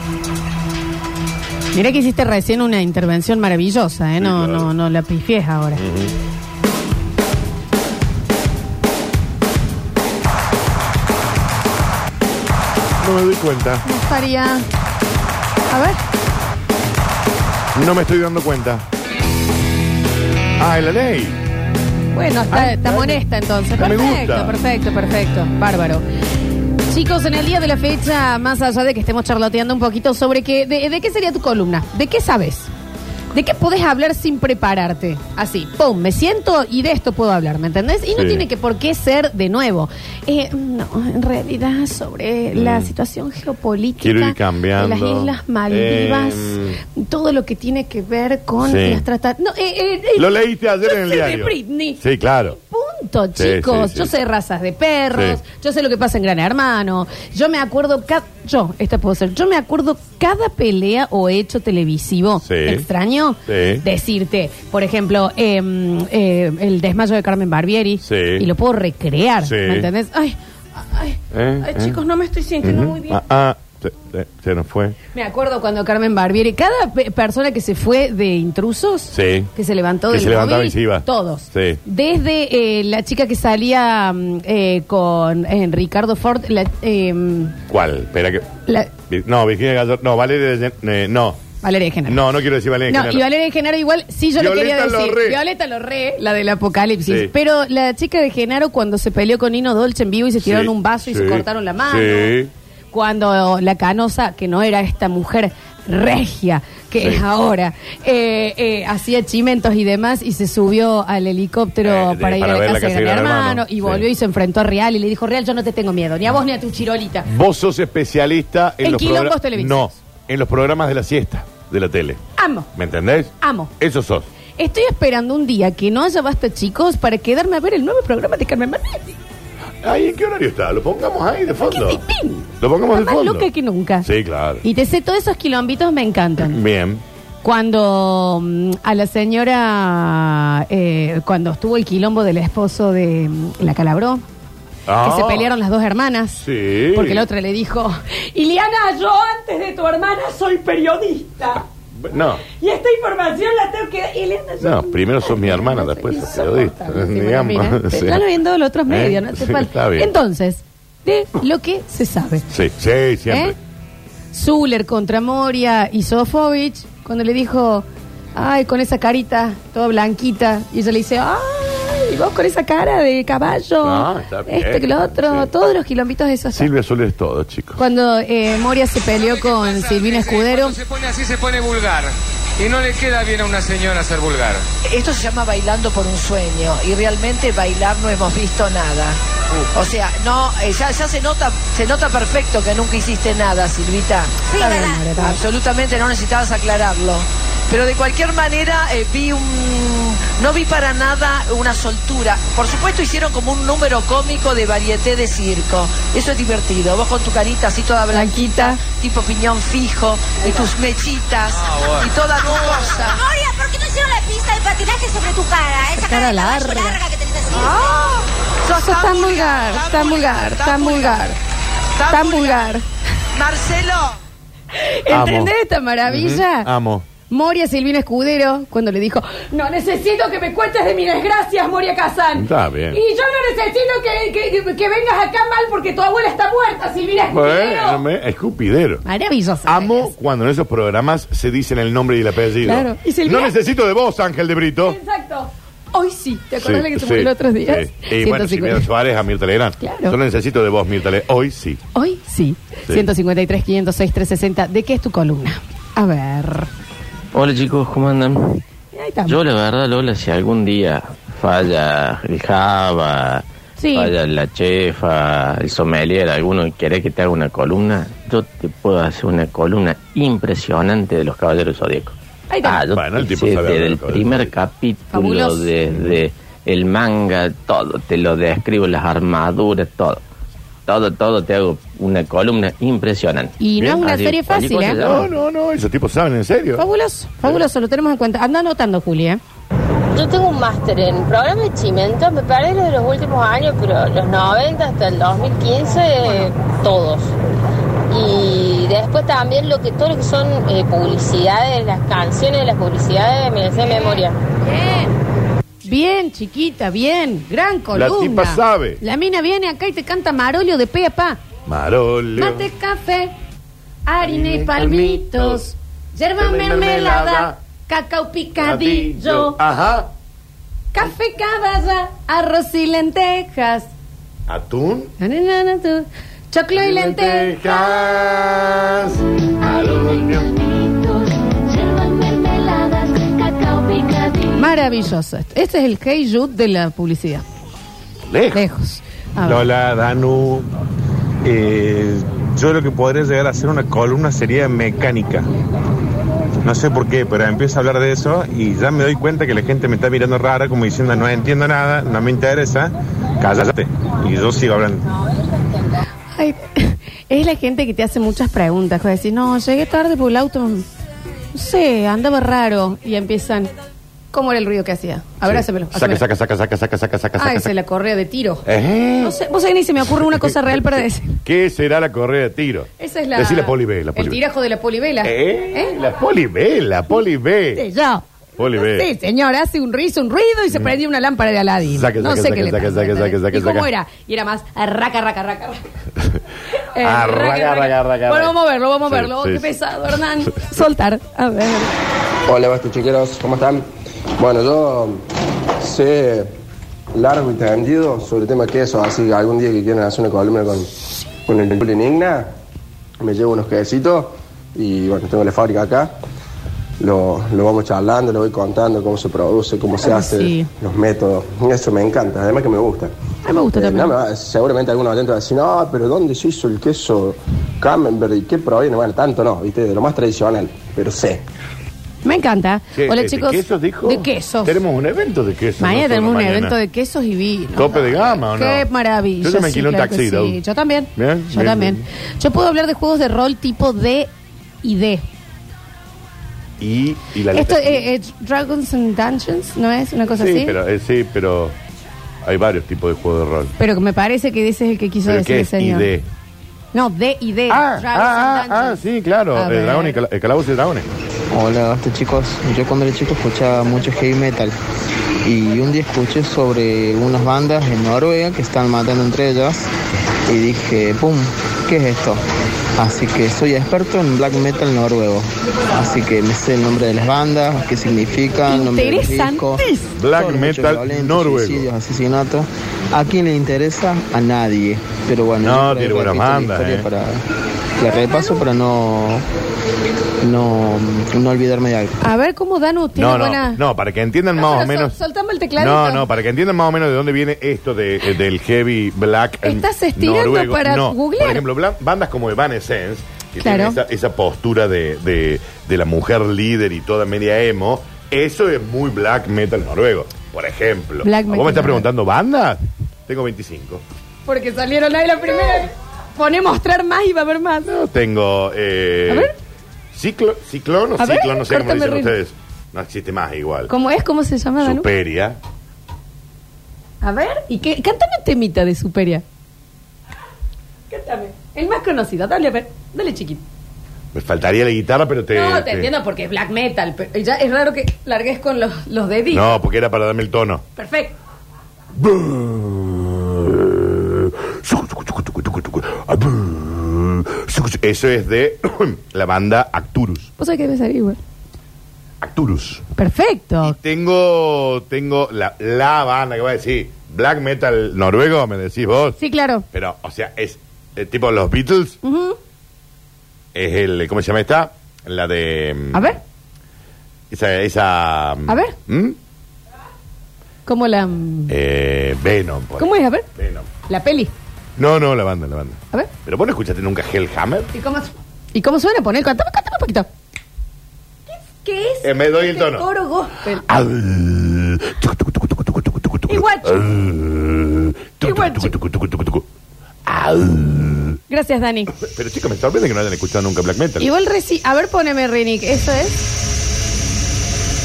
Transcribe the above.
Mira que hiciste recién una intervención maravillosa, ¿eh? Sí, No, claro. no, no la pifies ahora. No me doy cuenta. Me gustaría. A ver. No me estoy dando cuenta. Ah, es la ley. Bueno, Ah, está, está está honesta entonces. Ah, me Perfecto, gusta. perfecto, perfecto. Bárbaro. Chicos, en el día de la fecha, más allá de que estemos charloteando un poquito sobre qué, de, de qué sería tu columna, de qué sabes, de qué podés hablar sin prepararte. Así, pum, me siento y de esto puedo hablar, ¿me entendés? Y no Sí. tiene que por qué ser de nuevo. Eh, no, en realidad, sobre la Mm. situación geopolítica Quiero ir de cambiando. las Islas Malvivas, Eh, todo lo que tiene que ver con Sí. las tratativas. No, eh, eh, eh, Lo leíste ayer en Sí, el de diario. Britney. Sí, claro. Punto, Sí, chicos. sí, sí. Yo sé razas de perros, Sí. yo sé lo que pasa en Gran Hermano, yo me acuerdo, ca- yo, esta puedo ser, yo me acuerdo cada pelea o hecho televisivo Sí. extraño, Sí. decirte, por ejemplo, em, eh, el desmayo de Carmen Barbieri, Sí. y lo puedo recrear, Sí. ¿me entendés? Ay, ay, Eh, ay, eh. chicos, no me estoy sintiendo muy bien. Ah, ah, se, se- se nos fue. Me acuerdo cuando Carmen Barbieri, cada pe- persona que se fue de intrusos, Sí. que se levantó Que del se levantaba móvil, y se iba. todos. Sí. Desde eh, la chica que salía mm, eh, con eh, Ricardo Ford, la, em, ¿Cuál? Espera que. la- Vi- No, Virginia Gallardo. No, Valeria. de Gen- eh, no. Valeria de Genaro. No, no quiero decir Valeria. No, Genaro. y Valeria de Genaro igual, sí yo le Violeta quería decir. Lorré. Violeta Lorré, la del apocalipsis. Sí. Pero la chica de Genaro cuando se peleó con Nino Dolce en vivo y se Sí, tiraron un vaso y sí, se cortaron la mano. sí. Cuando la canosa, que no era esta mujer regia que Sí. es ahora, eh, eh, hacía chimentos y demás y se subió al helicóptero Eh, de- para ir para a la ver casa, la de Gran hermano, y volvió Sí. y se enfrentó a Real y le dijo, Real, yo no te tengo miedo, ni a vos ni a tu chirolita. Vos sos especialista en, En los quilombos programas- televisivos. No, en los programas de la siesta de la tele. Amo. ¿Me entendés? Amo. Eso sos. Estoy esperando un día que no haya basta, chicos, para quedarme a ver el nuevo programa de Carmen Barbieri. Ahí, ¿en qué horario está? Lo pongamos ahí de fondo. Qué titín. Lo pongamos de Está fondo. Más loca que nunca. Sí, claro. Y te sé, todos esos quilombitos me encantan. Bien. Cuando mm, a la señora, eh, cuando estuvo el quilombo del esposo de mm, la Calabró, Ah. que se pelearon las dos hermanas. Sí. Porque la otra le dijo, Iliana, yo antes de tu hermana soy periodista. No. Y esta información la tengo que... Iliana, yo- Ah, No, primero sos mi hermana, después sos periodista, Insoportable, digamos, te imaginas. sí. Ya lo vi en todos los otros ¿Eh? medios, no hace Sí, falta. está bien. Entonces, de lo que se sabe. Sí, sí, siempre. ¿Eh? Zuller contra Moria y Sofovich, cuando le dijo, ay, con esa carita toda blanquita, y ella le dice, ay, vos con esa cara de caballo, No, Ah, está bien, esto que lo otro, sí. todos los quilombitos de esos. Silvia Soler es todo, chicos. Cuando eh, Moria se peleó con Silvina Escudero, Cuando se pone así, se pone vulgar. Y no le queda bien a una señora ser vulgar. Esto se llama bailando por un sueño y realmente bailar no hemos visto nada. O sea, no, eh, ya, ya se nota, se nota perfecto que nunca hiciste nada, Silvita. Está bien, Moria, está bien. Absolutamente no necesitabas aclararlo. Pero de cualquier manera eh, vi un, no vi para nada una soltura. Por supuesto hicieron como un número cómico de varieté de circo. Eso es divertido. Vos con tu carita así toda blanquita, Blanquita. Ah, tipo piñón fijo, y tus mechitas, y toda tu cosa. Moria, ¿por qué no hicieron la pista de patinaje sobre tu cara? Esa Cara cara, de caballo larga. larga que tenés así. Sos Sos tan vulgar, tan vulgar, tan vulgar, tan vulgar. Marcelo. Amo. ¿Entendés esta maravilla? Ujú, Amo. Moria Silvina Escudero, cuando le dijo, no necesito que me cuentes de mis desgracias, Moria Kazan. Está bien. Y yo no necesito que, que- que- que vengas acá mal porque tu abuela está muerta, Silvina Escudero. Bueno, me- escupidero. Maravillosa. Amo cuando en esos programas se dicen el nombre y el apellido. Claro. Y Silvia- No necesito de vos, Ángel de Brito. Exacto. Hoy sí, ¿te acordás Sí, la que se sí, murió los otros días? sí. Y bueno, 150. Silvia Suárez a Mirta Legrand. Claro. Yo no necesito de vos, Mirta Legrand. Hoy sí. Hoy sí. Sí. 153, 506, 360. ¿De qué es tu columna? A ver. Hola chicos, ¿cómo andan? Ahí estamos. Yo la verdad, Lola, si algún día falla el Java, Sí. falla la chefa, el sommelier, alguno y querés que te haga una columna, yo te puedo hacer una columna impresionante de los Caballeros Zodíacos. Ahí está. yo Bueno, el te tipo sé sabe hablar de desde el los Caballeros primer Zodíacos. capítulo, Fabuloso. desde el manga, todo, te lo describo, las armaduras, todo. Todo, todo, te hago una columna impresionante. Y no Bien, es una así, serie cualquier fácil, cosa ¿eh? No, ya- no, no. Esos tipos saben, en serio. Fabuloso, fabuloso, lo tenemos en cuenta. Anda anotando, Juli, ¿eh? Yo tengo un máster en programa de Chimento, me parece los de los últimos años, pero los 90 hasta el 2015, eh, todos. Y después también lo que todo lo que son eh, publicidades, las canciones de las publicidades, me las sé de memoria. Bien, chiquita, bien. Gran columna. tipa sabe. La mina viene acá y te canta Marolio de pe a pa. Marolio. Mate, café, harina y palmitos, yerba mermelada, ah, cacao picadillo, Ajá. café caballa, arroz y lentejas, Atún. na, na, na, na, tu, choclo y lentejas. Lentejas. Marolio. Maravilloso. esto. Este es el Hey Jude de la publicidad. Lejos. Lejos. A ver. Lola, Danu. eh, yo lo que podría llegar a hacer una columna sería mecánica. No sé por qué, pero empiezo a hablar de eso y ya me doy cuenta que la gente me está mirando rara, como diciendo no entiendo nada, no me interesa, cállate. Y yo sigo hablando. Ay, es la gente que te hace muchas preguntas. Que decir, no, llegué tarde por el auto. No sé, andaba raro. Y empiezan. ¿Cómo era el ruido que hacía? Abrázamelo. Saca, hacémelo. saca, saca, saca, saca, saca, saca, Ay, saca. se la correa de tiro. Ejé. No sé, vos sabés, ni se me ocurre una cosa real para decir. ¿Qué será la correa de tiro? Esa es la. Decí la polivela. El tirajo de la polivela. ¿Eh? ¿Eh? La polivela, polivela. Sí, yo. Polivela. Sí, señor, hace un rizo, un ruido y se prendió una lámpara de Aladdin. Mm. Saque, no saque, sé saque, qué le saque, pasa, saque, ¿entendés? saque, ¿Y saque, cómo saque. era? Y era más eh, raca, raca, raca, raca. Eh, Ah, raca, raca, raca, Bueno, vamos a verlo, vamos a Sí, verlo. sí, qué sí. pesado, Hernán. Soltar. A ver. Hola, bastuchiqueros, ¿cómo están? Bueno, yo sé largo y tendido sobre el tema queso, así que algún día que quieran hacer una columna con, con el Igna, me llevo unos quesitos y bueno, tengo la fábrica acá. Lo, lo vamos charlando, lo voy contando cómo se produce, cómo se Ah, hace, sí. los métodos. Eso me encanta, además que me gusta. A mí me gusta Eh, también. no, me va- seguramente algunos adentro van a decir, no, pero ¿dónde se hizo el queso Camembert y qué proviene? Bueno, tanto no, viste, de lo más tradicional, pero sé. Me encanta. ¿Qué, Hola, eh, chicos. ¿De quesos dijo? De quesos. Tenemos un evento de quesos. Mañana nosotros tenemos un mañana. evento de quesos y vino. Tope de gama, ¿o no? Qué maravilla. Yo ya me sí, alquilé un claro que taxi, sí. Dau. Yo también. Bien, Yo bien, también. bien. Yo puedo hablar de juegos de rol tipo D y D. Y, y la Esto letra- eh, eh, Dragons and Dungeons, ¿no es? Una cosa sí, así. Pero, eh, sí, pero hay varios tipos de juegos de rol. Pero que me parece que ese es el que quiso ¿Pero decir qué el es ID? señor. Eh, No, D y D. Ah, ah, Dragons ah, and ah, Dungeons. sí, claro. A El, ver. dragón y cala- el calabozo y dragones. Hola, hasta chicos. Yo cuando era chico escuchaba mucho heavy metal y un día escuché sobre unas bandas en Noruega que están matando entre ellas y dije, ¡pum! ¿Qué es esto? Así que soy experto en black metal noruego. Así que me sé el nombre de las bandas, qué significan, el nombre de los discos, Interesantes. Black todos los hechos metal violentos, noruego. suicidios, asesinatos. ¿A quién le interesa? A nadie. Pero bueno, No, yo por ahí tiene buenas repito la bandas, historia eh. para la repaso para no no, no olvidarme de algo. A ver cómo Danu tiene No, no, buena. no, para que entiendan Ah, más o pero sol- menos. soltame el tecladito. No, no, para que entiendan más o menos de dónde viene esto de, eh, del heavy black. eh, Estás estirando noruego. para No, googlear. Por ejemplo, bla- bandas como Evanescence, que Claro. tienen esa, esa postura de, de, de la mujer líder y toda media emo, eso es muy black metal noruego, por ejemplo. Black ¿Vos metal me noruego. estás preguntando bandas? Tengo 25. Porque salieron ahí la primera. Pone mostrar más y va a haber más. No tengo. Eh, A ver. Ciclo, ciclón o A ver, ciclo, no sé cómo córtame dicen el ritmo. ustedes. No existe más igual. ¿Cómo es? ¿Cómo se llama, Danu? Superia. A ver, y qué, cántame un temita de Superia. Cántame. El más conocido. Dale, a ver. Dale, chiquito. Me faltaría la guitarra, pero te. no, te entiendo porque es black metal. Pero ya es raro que largues con los, los deditos. No, porque era para darme el tono. Perfecto. Eso es de la banda Acturus. ¿Vos sabés que debe salir, güey? Acturus. Y Perfecto. tengo, tengo la, la banda que va a decir black metal noruego, me decís vos. Sí, claro. Pero, o sea, es eh, tipo los Beatles. Ujú. Es el, ¿cómo se llama esta? La de... mm, A ver, Esa, esa... mm, A ver. ¿Mm? ¿cómo la. mm, Eh, Venom. por ¿Cómo es? A ver. ejemplo. Venom. La peli. No, no, la banda, la banda. A ver. Pero vos no escuchaste nunca Hellhammer. ¿Y cómo, ¿Y cómo suena? Poné, cántame, cántame un poquito. ¿Qué es? Eh, me doy el este tono. Coro gospel. Igual, Igual, Pero Gracias, Dani. chicos, me sorprende que no hayan escuchado nunca black metal. Igual reci... A ver, poneme Renick. ¿Eso es?